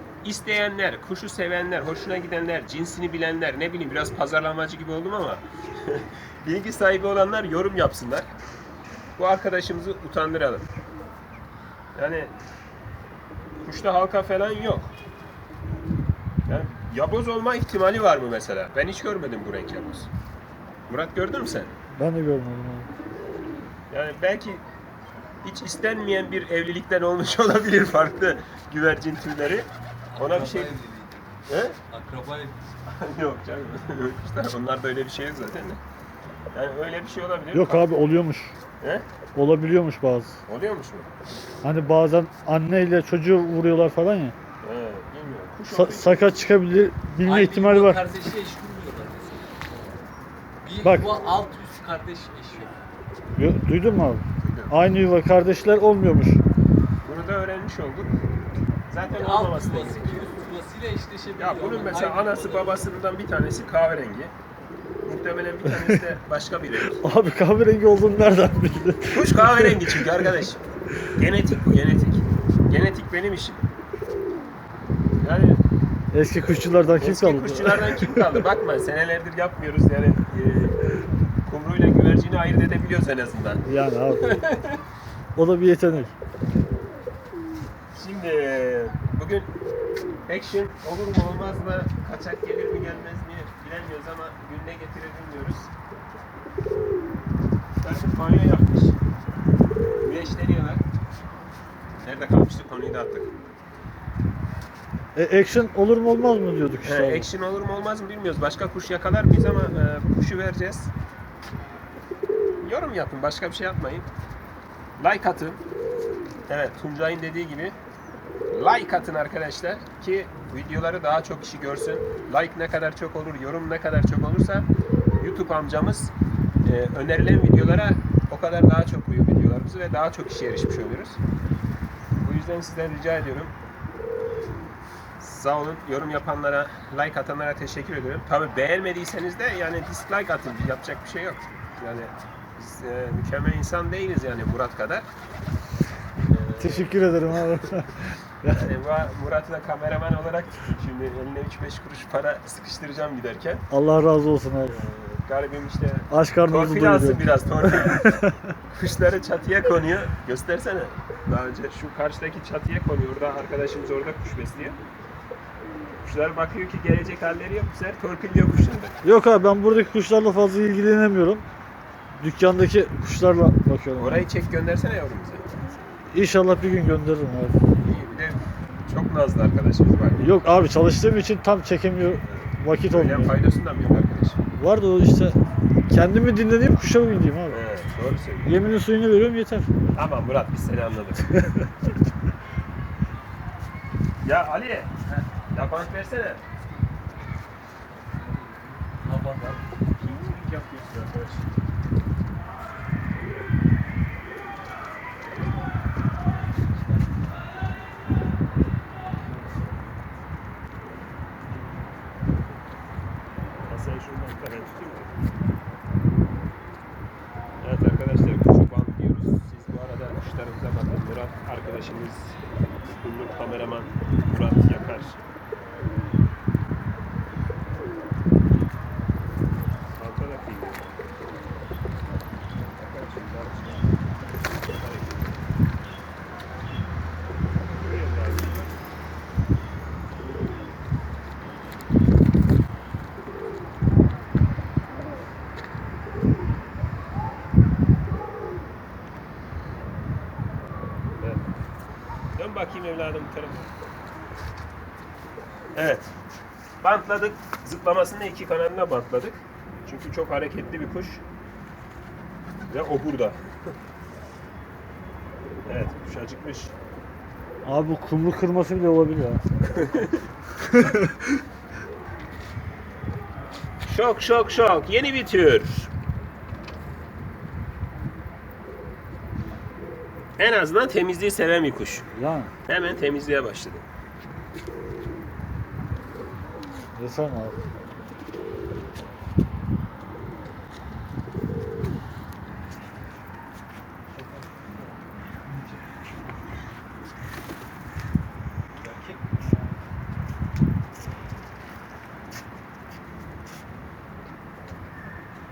isteyenler, kuşu sevenler, hoşuna gidenler, cinsini bilenler, ne bileyim biraz pazarlamacı gibi oldum ama bilgi sahibi olanlar yorum yapsınlar. Bu arkadaşımızı utandıralım. Yani kuşta halka falan yok. Yani yaboz olma ihtimali var mı mesela? Ben hiç görmedim bu renk yaboz. Murat gördün mü sen? Ben de görmedim abi. Yani belki hiç istenmeyen bir evlilikten olmuş olabilir farklı güvercin türleri. Ona bir şey... He? Akraba yok canım. işte onlarda öyle bir şey yok zaten. Yani öyle bir şey olabilir. Yok abi oluyormuş. He? Olabiliyormuş bazı. Oluyormuş mu? Hani bazen anneyle çocuğu vuruyorlar falan ya. He, bilmiyorum. Kuş Sa- sakat çıkabilir bilme Aynı ihtimali var. Kardeşi eş kurmuyorlar. Bir Bak. yuva alt üst kardeş eşi. Yo- Duydun mu abi? Duydum. Aynı yuva kardeşler olmuyormuş. Bunu da öğrenmiş olduk. Zaten Alt olmaması da yuvası, gerekiyor. üst yuvasıyla eşleşebiliyor. Ya bunun Ama mesela aynı anası yuvada- babasından bir tanesi kahverengi. Muhtemelen bir tanesi de başka bir renk. Abi kahverengi olduğunu nereden bildin? Kuş kahverengi çünkü arkadaş. Genetik bu genetik. Genetik benim işim. Yani Eski kuşçulardan kim eski kaldı? kuşçulardan kim kaldı? Bakma senelerdir yapmıyoruz yani. E, kumruyla güvercini ayırt edebiliyoruz en azından. Yani abi. O da bir yetenek. Şimdi bugün action olur mu olmaz mı, kaçak gelir mi gelmez mi bilemiyoruz ama gününe getirir bilmiyoruz. Karşı banyo yapmış. Güneşleniyorlar. Nerede kalmıştık konuyu da attık. E, action olur mu olmaz mı diyorduk işte. Abi. action olur mu olmaz mı bilmiyoruz. Başka kuş yakalar mıyız ama e, kuşu vereceğiz. Yorum yapın, başka bir şey yapmayın. Like atın. Evet, Tuncay'ın dediği gibi like atın arkadaşlar ki videoları daha çok kişi görsün. Like ne kadar çok olur, yorum ne kadar çok olursa YouTube amcamız e, önerilen videolara o kadar daha çok koyuyor videolarımızı ve daha çok kişiye erişmiş oluyoruz. Bu yüzden sizden rica ediyorum. Sağ olun. Yorum yapanlara, like atanlara teşekkür ediyorum. Tabi beğenmediyseniz de yani dislike atın. Yapacak bir şey yok. Yani biz e, mükemmel insan değiliz yani Murat kadar. Teşekkür ederim abi. Yani Murat'ı da kameraman olarak tuttum. Şimdi eline 3-5 kuruş para sıkıştıracağım giderken. Allah razı olsun abi. E, garibim işte Aç karnımızı torpil alsın doyuruyor. biraz torpil. Kuşları çatıya konuyor. Göstersene. Daha önce şu karşıdaki çatıya konuyor. Orada arkadaşımız orada kuş besliyor. Kuşlar bakıyor ki gelecek halleri yok. Bu sefer torpilliyor kuşları. Yok abi ben buradaki kuşlarla fazla ilgilenemiyorum. Dükkandaki kuşlarla bakıyorum. Orayı çek göndersene yavrum bize. İnşallah bir gün gönderirim abi. Çok nazlı arkadaşımız var. Yok abi çalıştığım için tam çekemiyor. Vakit olmuyor. faydasından mı yok arkadaş? Var da o işte kendimi dinlediğim kuşa bindiğim abi. Evet, doğru söylüyorsun. Yeminin suyunu veriyorum yeter. Tamam Murat biz seni anladık. ya Ali, ya bant versene. Kimlik yapıyorsun arkadaş. Ya sen şundan bir tane tutayım mı? Evet arkadaşlar kuşu bantlıyoruz. Siz bu arada kuşlarımıza bakın. Murat arkadaşımız, ünlü kameraman Murat Yakar. Salça da kıyıyor. Yakar şimdi barışlar. Görüyor musun abi? Evet. Dön bakayım evladım bu tarafa. Evet. Bantladık. Zıplamasını iki kanadına bantladık. Çünkü çok hareketli bir kuş. Ve o burada. evet, kuş acıkmış. Abi bu kumru kırması bile olabilir ha. Şok şok şok. Yeni bir tür. En azından temizliği seven bir kuş. Yani. Hemen temizliğe başladı. Desem abi.